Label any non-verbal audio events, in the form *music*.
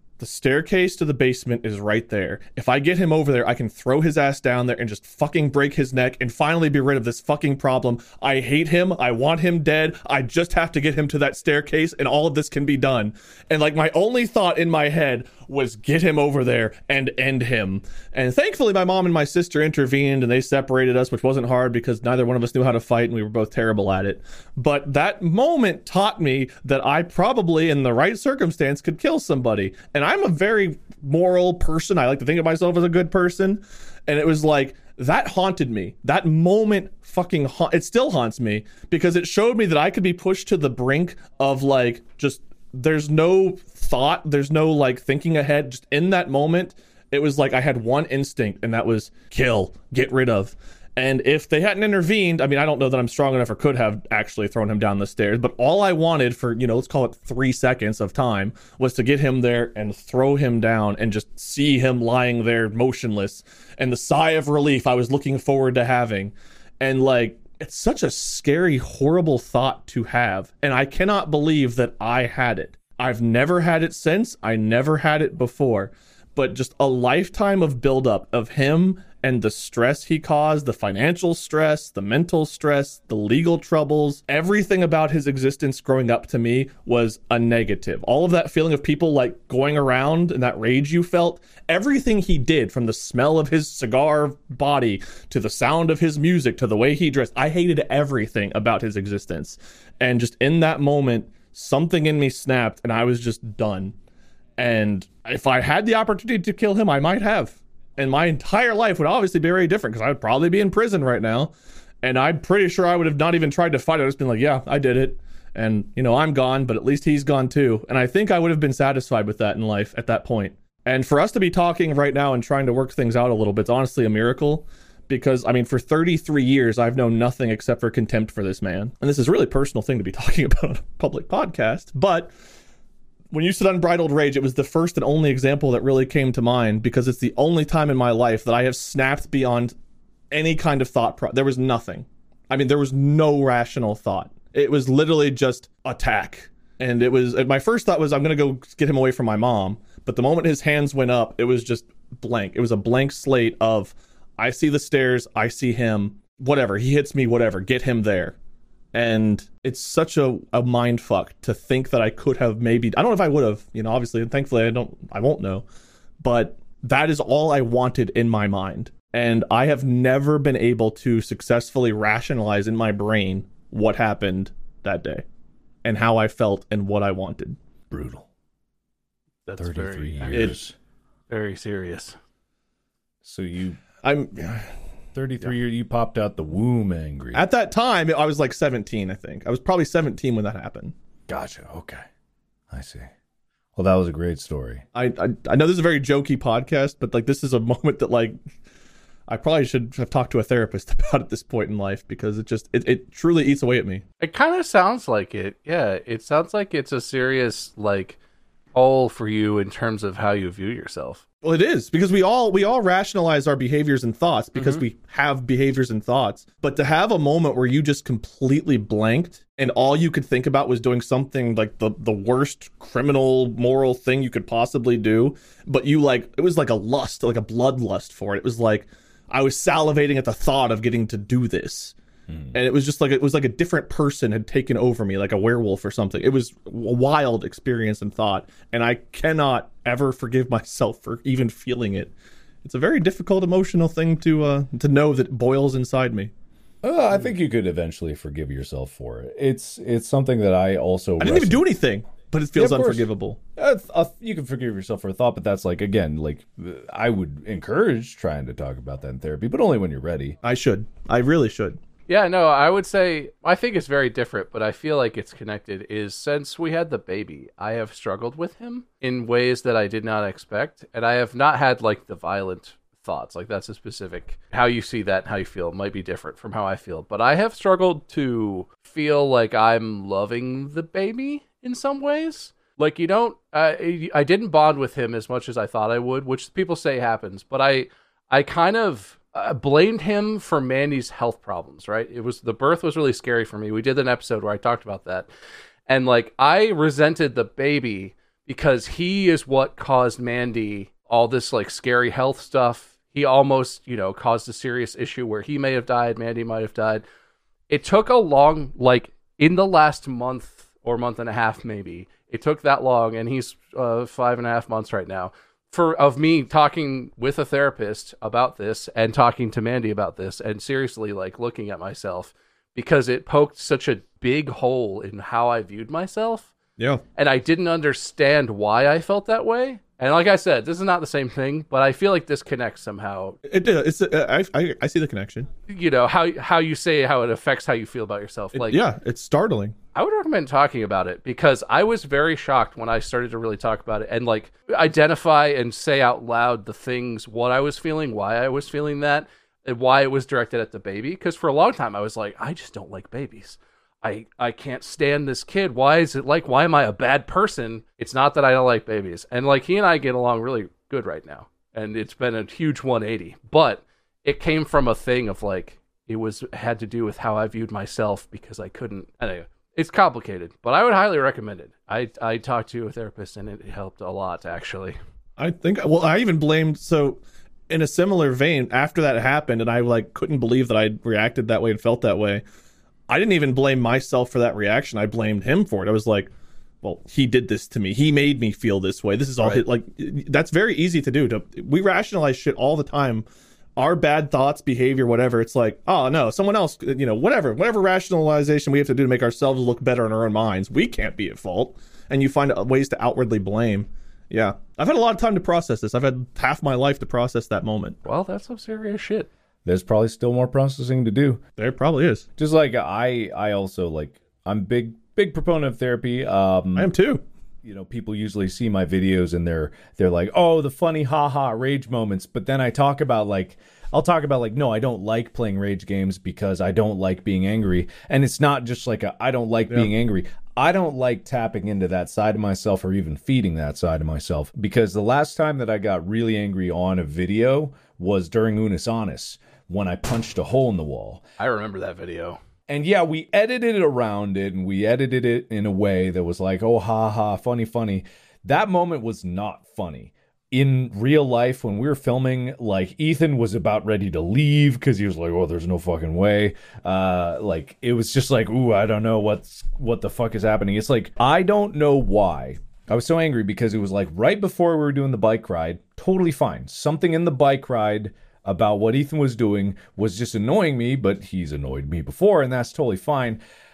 the staircase to the basement is right there. If I get him over there, I can throw his ass down there and just fucking break his neck and finally be rid of this fucking problem. I hate him. I want him dead. I just have to get him to that staircase and all of this can be done. And like my only thought in my head was get him over there and end him. And thankfully, my mom and my sister intervened and they separated us, which wasn't hard because neither one of us knew how to fight and we were both terrible at it. But that moment taught me that I probably, in the right circumstance, could kill somebody. And I'm a very moral person. I like to think of myself as a good person. And it was like, that haunted me. That moment fucking ha- it still haunts me because it showed me that I could be pushed to the brink of like just there's no thought, there's no like thinking ahead. Just in that moment, it was like I had one instinct, and that was kill, get rid of. And if they hadn't intervened, I mean, I don't know that I'm strong enough or could have actually thrown him down the stairs, but all I wanted for, you know, let's call it three seconds of time was to get him there and throw him down and just see him lying there motionless and the sigh of relief I was looking forward to having. And like, it's such a scary, horrible thought to have. And I cannot believe that I had it. I've never had it since. I never had it before. But just a lifetime of buildup of him and the stress he caused the financial stress, the mental stress, the legal troubles everything about his existence growing up to me was a negative. All of that feeling of people like going around and that rage you felt, everything he did from the smell of his cigar body to the sound of his music to the way he dressed, I hated everything about his existence. And just in that moment, something in me snapped and I was just done. And if I had the opportunity to kill him, I might have and my entire life would obviously be very different because I would probably be in prison right now. And I'm pretty sure I would have not even tried to fight. It. I'd just been like, yeah, I did it. And, you know, I'm gone, but at least he's gone too. And I think I would have been satisfied with that in life at that point. And for us to be talking right now and trying to work things out a little bit, it's honestly a miracle because I mean, for 33 years, I've known nothing except for contempt for this man. And this is a really personal thing to be *laughs* talking about on a public podcast. But when you said unbridled rage, it was the first and only example that really came to mind because it's the only time in my life that I have snapped beyond any kind of thought. Pro- there was nothing. I mean, there was no rational thought. It was literally just attack. And it was my first thought was I'm gonna go get him away from my mom. But the moment his hands went up, it was just blank. It was a blank slate of I see the stairs, I see him, whatever. He hits me, whatever. Get him there and it's such a, a mind fuck to think that I could have maybe I don't know if I would have, you know, obviously and thankfully I don't I won't know. But that is all I wanted in my mind. And I have never been able to successfully rationalize in my brain what happened that day and how I felt and what I wanted. Brutal. That's 33 very, years. very serious. So you I'm 33 years you popped out the womb angry. at that time I was like 17, I think. I was probably 17 when that happened. Gotcha. Okay. I see. Well, that was a great story. I, I I know this is a very jokey podcast, but like this is a *laughs* moment that like I probably should have talked to a therapist *laughs* about at this point in life because it just it, it truly eats away at me. It kind of sounds like it. Yeah, it sounds like it's a serious like all for you in terms of how you view yourself. Well, it is because we all we all rationalize our behaviors and thoughts because Mhm. we have behaviors and thoughts. But to have a moment where you just completely blanked and all you could think about was doing something like the the worst criminal moral thing you could possibly do, but you like it was like a lust, like a bloodlust for it. It was like I was salivating at the thought of getting to do this. And it was just like it was like a different person had taken over me, like a werewolf or something. It was a wild experience and thought, and I cannot ever forgive *laughs* myself for even feeling it. It's a very difficult emotional thing to uh, to know that boils inside me. Oh, I think you could eventually forgive yourself for it. It's it's something that I also I didn't even do anything, but it feels Yeah, unforgivable. Uh, uh, you can forgive yourself for a thought, but that's like again, like uh, I would encourage trying to talk about that in therapy, but only when you're ready. I should. I really should. Yeah, no, I would say I think it's very different, but I feel like it's connected. Is since we had the baby, I have struggled with him in ways that I did not expect, and I have not had like the violent thoughts. Like that's a specific how you see that, how you feel might be different from how I feel. But I have struggled to feel like I'm loving the baby in some ways. Like you don't, uh, I didn't bond with him as much as I thought I would, which people say happens. But I, I kind of uh, blamed him for Mandy's health problems. Right? It was the birth was really scary for me. We did an episode where I talked about that, and like I resented the baby because he is what caused Mandy all this like scary health stuff. He almost, you know, caused a serious issue where he may have died, Mandy might have died. It took a long like in the last month or month and a half, maybe. It took that long, and he's uh, five and a half months right now. For of me talking with a therapist about this and talking to Mandy about this, and seriously like looking at myself because it poked such a big hole in how I viewed myself Yeah. and I didn't understand why I felt that way. And like I said, this is not the same thing, but I feel like this connects somehow. It did. It's. Uh, I, I. I see the connection. You know how how you say how it affects how you feel about yourself. Like yeah, it's startling. I would recommend talking about it because I was very shocked when I started to really talk about it and like identify and say out loud the things what I was feeling, why I was feeling that, and why it was directed at the baby. Because for a long time I was like, I just don't like babies. I I can't stand this kid. Why is it like? Why am I a bad person? It's not that I don't like babies, and like he and I get along really good right now, and it's been a huge 180. But it came from a thing of like it was had to do with how I viewed myself because I couldn't. Anyway, it's complicated, but I would highly recommend it. I I talked to a therapist and it helped a lot actually. I think. Well, I even blamed. So, in a similar vein, after that happened, and I like couldn't believe that I reacted that way and felt that way. I didn't even blame myself for that reaction. I blamed him for it. I was like, "Well, he did this to me. He made me feel this way. This is all his, like." That's very easy to do. To we rationalize shit all the time. Our bad thoughts, behavior, whatever. It's like, oh no, someone else. You know, whatever, whatever rationalization we have to do to make ourselves look better in our own minds. We can't be at fault, and you find ways to outwardly blame. Yeah, I've had a lot of time to process this. I've had half my life to process that moment. Well, that's some serious shit. There's probably still more processing to do. There probably is. Just like I, I also like I'm big, big proponent of therapy. Um, I am too. You know, people usually see my videos and they're they're like, oh, the funny haha rage moments. But then I talk about like I'll talk about like, no, I don't like playing rage games because I don't like being angry. And it's not just like a, I don't like being angry. I don't like tapping into that side of myself or even feeding that side of myself because the last time that I got really angry on a video was during Unus Annus when I punched a hole in the wall. I remember that video. And yeah, we edited it around it and we edited it in a way that was like, oh, ha ha, funny, funny. That moment was not funny. In real life, when we were filming, like Ethan was about ready to leave because he was like, "Oh, there's no fucking way." Uh, like it was just like, "Ooh, I don't know what's what the fuck is happening." It's like I don't know why. I was so angry because it was like right before we were doing the bike ride, totally fine. Something in the bike ride about what Ethan was doing was just annoying me, but he's annoyed me before, and that's totally fine.